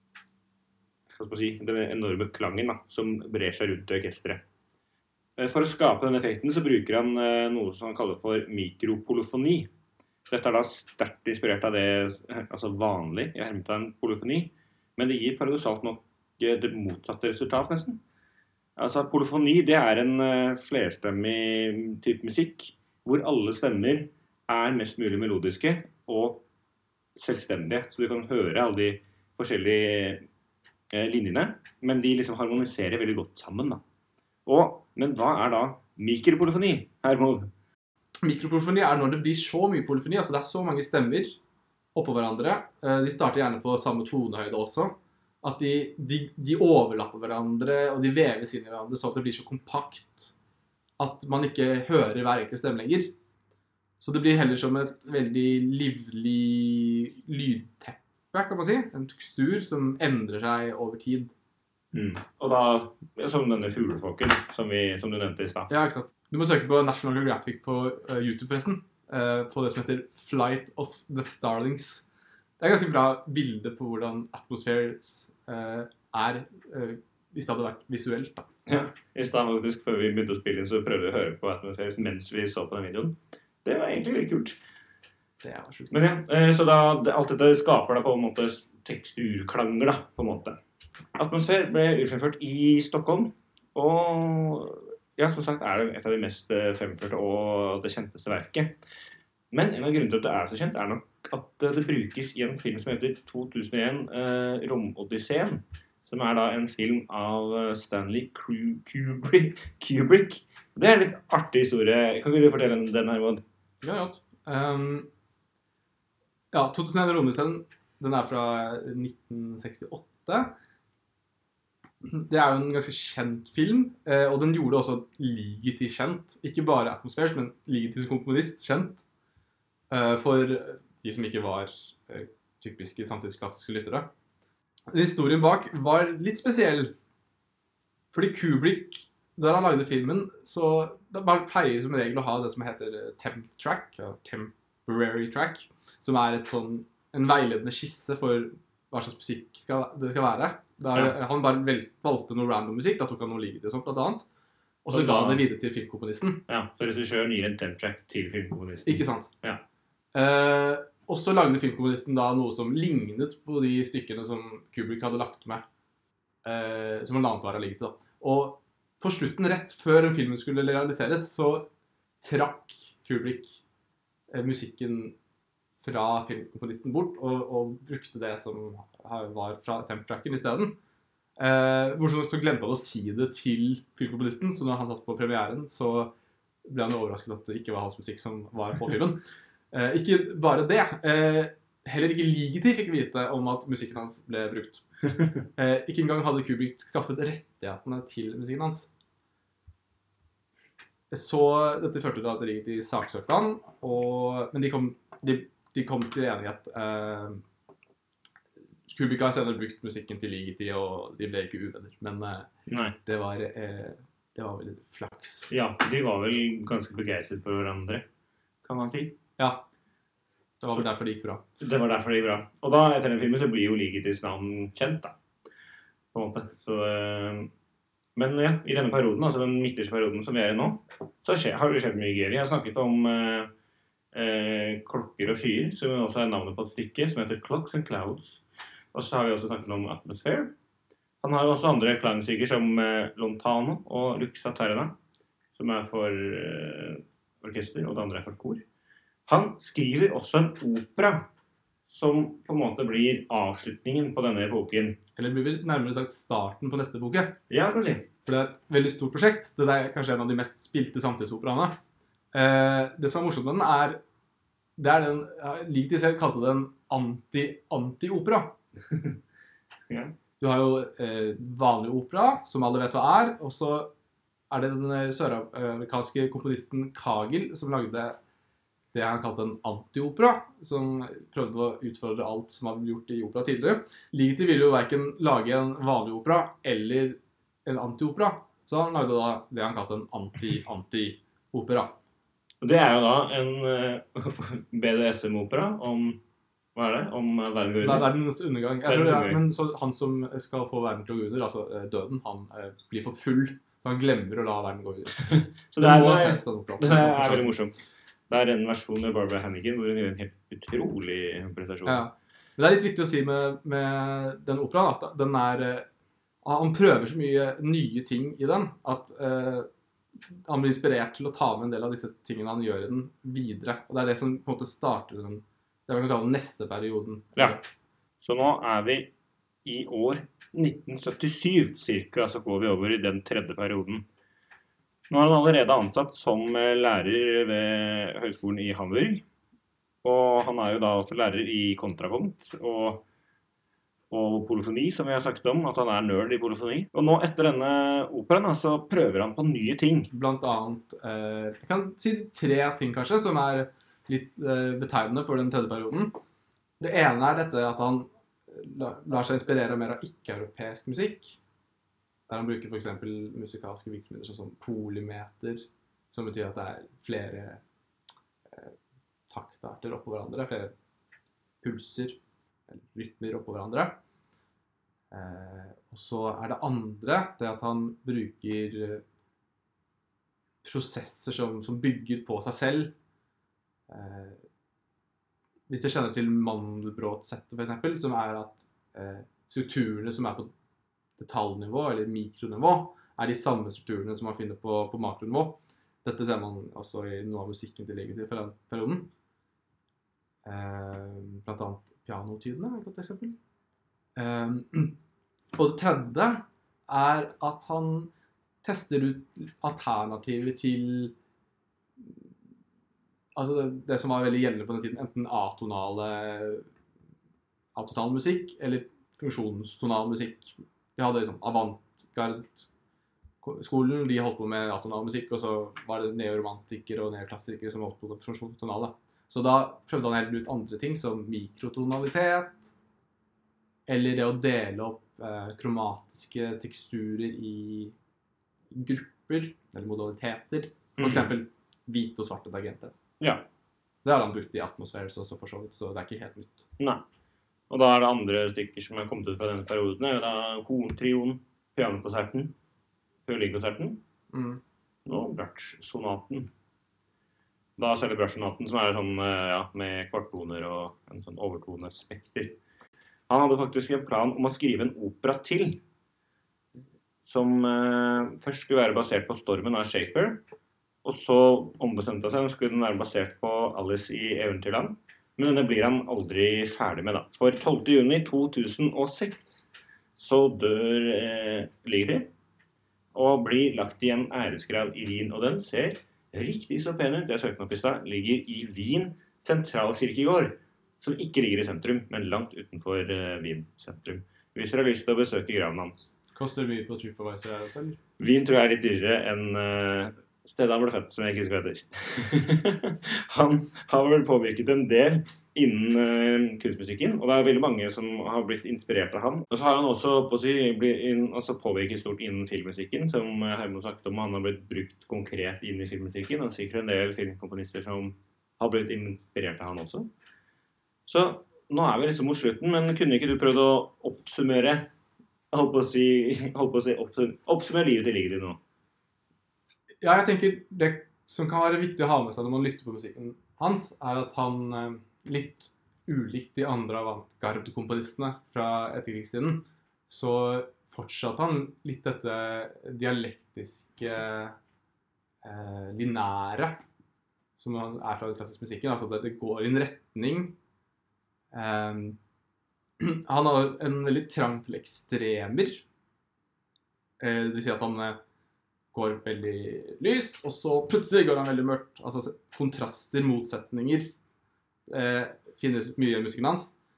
si, Den enorme klangen da, som brer seg rundt i orkesteret. Eh, For å skape denne effekten så bruker han eh, noe som han kaller for mikropolofoni. Dette er da sterkt inspirert av det altså vanlig i hermetegn polofoni, men det gir paradoksalt nok eh, det motsatte resultat, nesten. Altså Polofoni det er en flerstemmig type musikk hvor alle stemmer er mest mulig melodiske og selvstendige. Så du kan høre alle de forskjellige linjene, men de liksom harmoniserer veldig godt sammen. da. Og, men hva er da mikropolyfoni? Hermod? Mikropolofoni er når det blir så mye polyfoni, altså det er så mange stemmer oppå hverandre. Eh, De starter gjerne på samme tonehøyde også. At de, de, de overlapper hverandre, og de veves inn i hverandre så at det blir så kompakt at man ikke hører hver enkelt stemme lenger. Så det blir heller som et veldig livlig lydteppe flashback, kan man si. En tekstur som endrer seg over tid. Mm. Og da, som denne fuglefolken som, som du nevnte i stad. Ja, ikke sant. Du må søke på National Geographic på uh, YouTube, forresten. Uh, på det som heter 'Flight of the Starlings'. Det er ganske bra bilde på hvordan Atmospheres uh, er eh, hvis det hadde vært visuelt. da. Ja. I stad faktisk, før vi begynte å spille inn, så prøvde vi å høre på Atmospheres mens vi så på den videoen. Det var egentlig veldig kult. Det er sjukt. Men ja, eh, så da, alt dette skaper da på en måte teksturklanger, da, på en måte. Atmosfære ble utført i Stockholm, og ja, som sagt er det et av de mest eh, fremførte og det kjenteste verket. Men en av grunnene til at det er så kjent, er nok at eh, det brukes i en film som heter 2001 eh, Romodysseen. Som er da en film av Stanley Kubrick. Kubrick. Det er en litt artig historie. Kan ikke du fortelle den, den, Hermod? Ja, ja. Um, ja, 2001 Romdisen, den er fra 1968. Det er jo en ganske kjent film, eh, og den gjorde også Ligeti kjent. Ikke bare Atmospheres, men Ligeti som komponist kjent. eh, For de som ikke var eh, typiske samtidsklassiske lyttere. Historien bak var litt spesiell. Fordi Kubrick, da han lagde filmen, så man pleier som regel å ha det som heter eh, temp track, ja, temporary track, som er et sånn, en veiledende skisse for hva slags musikk skal, det skal være. Der, Han bare vel, valgte noe random musikk, da tok han noe Ligeti og sånt, blant annet. Og så ga han det videre til filmkomponisten. Ja, så regissøren gir en temp-track til filmkomponisten. Ikke sant? Ja. Eh, og så lagde filmkomponisten da noe som lignet på de stykkene som Kubrick hadde lagt med. Eh, som han annet var av ligget, da. Og på slutten, rett før den filmen skulle realiseres, så trakk Kubrick musikken fra filmkomponisten bort, og, og brukte det som var fra temp-tracken isteden. Eh, Bortsett så glemte han å si det til filmkomponisten, så når han satt på premieren, så ble han overrasket at det ikke var hans musikk som var på filmen. Eh, ikke bare det. Eh, heller ikke Ligeti fikk vite om at musikken hans ble brukt. Eh, ikke engang hadde Kubrick skaffet rettighetene til musikken hans. Så dette førte til at de saksøkte han, og, men de kom, de, de kom til enighet. Eh, Kubica har senere brukt musikken til Ligeti, og de ble ikke uvenner. Men eh, det var, eh, det var vel flaks. Ja, de var vel ganske begeistret for hverandre, kan man si. Ja. Det var vel derfor det gikk bra. Det var derfor det gikk bra. Og da, etter den filmen, så blir jo Ligetis navn kjent, da. På en måte. Så, eh, men ja, i denne perioden, altså den midterste perioden som vi er i nå, så har det skjedd mye gøy. Jeg har snakket om eh, eh, klokker og skyer, som også er navnet på et stykke som heter Clocks and Clouds. Og så har vi også snakket om Atmosphere. Han har også andre klangstykker som eh, Lontano og Luxa Terna, som er for eh, orkester, og det andre er for kor. Han skriver også en opera som på en måte blir avslutningen på denne epoken. Eller blir vel nærmere sagt starten på neste epoke. Ja, kanskje. For det er et veldig stort prosjekt. Det er kanskje en av de mest spilte samtidsoperaene. Eh, det som er morsomt med den, er det er den Ligeti selv kalte det en anti-anti-opera. Ja. Du har jo eh, vanlig opera, som alle vet hva er. Og så er det den eh, søramerikanske komponisten Kagel som lagde det han kalte en antiopera, som prøvde å utfordre alt som har blitt gjort i opera tidligere. Ligeti ville jo verken lage en vanlig opera eller en antiopera, så han lagde da det han kalte en anti-anti-opera. Det er jo da en eh, BDSM-opera om Hva er det? Om verden går Det er under? verdens undergang. Jeg tror det er, men så han som skal få verden til å gå under, altså eh, døden, han eh, blir for full, så han glemmer å la verden gå under. Så det er, det ses, den er, det er veldig morsomt. Det er en versjon med Barbara Hannigan hvor hun gjør en helt utrolig prestasjon. Ja. Men det er litt viktig å si med, med den operaen at den er eh, Han prøver så mye nye ting i den at uh, han blir inspirert til å ta med en del av disse tingene han gjør i den, videre. Og det er det som på en måte starter den det kan kalle neste perioden. Ja. Så nå er vi i år 1977 cirka, så går vi over i den tredje perioden. Nå er han allerede ansatt som eh, lærer ved Høgskolen i Hamburg. Og han er jo da også lærer i kontrapunkt og, og polofoni, som vi har sagt om. At han er nerd i polofoni. Og nå etter denne operaen så prøver han på nye ting. Blant annet eh, Jeg kan si tre ting, kanskje, som er litt eh, betegnende for den tredje perioden. Det ene er dette at han lar seg inspirere mer av ikke-europeisk musikk. Der han bruker f.eks. musikalske virkemidler sånn som polymeter, som betyr at det er flere eh, taktarter oppå hverandre, flere pulser eller rytmer oppå hverandre. Eh, og så er det andre det at han bruker eh, prosesser som, som bygger på seg selv. Eh, hvis jeg kjenner til Mandelbrot-settet, f.eks., som er at eh, strukturene som er på detaljnivå, eller mikronivå, er de samme strukturene som man finner på, på makronivå. Dette ser man også i noe av musikken til Legacy fra den perioden. Eh, blant annet pianotydene er et godt eksempel. Eh, og det tredje er at han tester ut alternativer til Altså det, det som var veldig gjeldende på den tiden, enten atonale atonal musikk eller funksjonstonal musikk. Vi hadde liksom avantgard-skolen, de holdt på med atonal musikk, og så var det neoromantikere og neoklassikere som holdt på med funksjonstonale. Så da prøvde han heller ut andre ting, som mikrotonalitet, eller det å dele opp eh, kromatiske teksturer i grupper, eller modaliteter. For Mm. eksempel hvite og svarte tagenter. Ja. Det har han brukt i Atmospheres også, for så vidt, så det er ikke helt nytt. Nei. Og da er det andre stykker som er kommet ut fra denne perioden. Det er jo da Horntrioen, pianokonserten, fiolinkonserten Mm. og bratsjsonaten. Da særlig bratsjsonaten, som er sånn eh, ja, med kvarttoner og en sånn overtonespekter. Han hadde faktisk en plan om å skrive en opera til, som eh, først skulle være basert på 'Stormen' av Shakespeare. Og så ombestemte han seg, skulle den være basert på 'Alice i Eventyrland'. Men denne blir han aldri ferdig med, da. For 12.6.2006 så dør eh, Ligri og blir lagt i en æresgrav i Wien. Og den ser riktig så pen ut. Jeg søkte den opp i stad. Ligger i Wien sentralkirkegård. Som ikke ligger i sentrum, men langt utenfor eh, Wien sentrum. Hvis dere har lyst til å besøke graven hans. Koster mye på TripAdvisor her også, eller? Wien tror jeg er litt dyrere enn eh, stedet han ble født, som jeg ikke husker hva han har vel påvirket en del innen uh, kunstmusikken, og det er veldig mange som har blitt inspirert av han. Og så har han også på si, inn, altså påvirket stort innen filmmusikken, som Herman snakket om. Han har blitt brukt konkret inn i filmmusikken, og sikkert en del filmkomponister som har blitt inspirert av han også. Så nå er vi liksom mot slutten, men kunne ikke du prøvd å oppsummere Holdt på å si, holdt på å si oppsum, Oppsummere livet til Ligeti nå. Ja, jeg tenker det som kan være viktig å ha med seg når man lytter på musikken hans, er at han eh, litt ulikt de andre avantgarde-komponistene fra etterkrigstiden, så fortsatte han litt dette dialektiske, eh, linære, som er fra den klassiske musikken. Altså at det går i en retning. Eh, han har en veldig trang til ekstremer. Eh, det vil si at han eh, går veldig lyst, og så plutselig går han veldig mørkt. Altså kontraster, motsetninger, eh, finnes mye i musikken hans.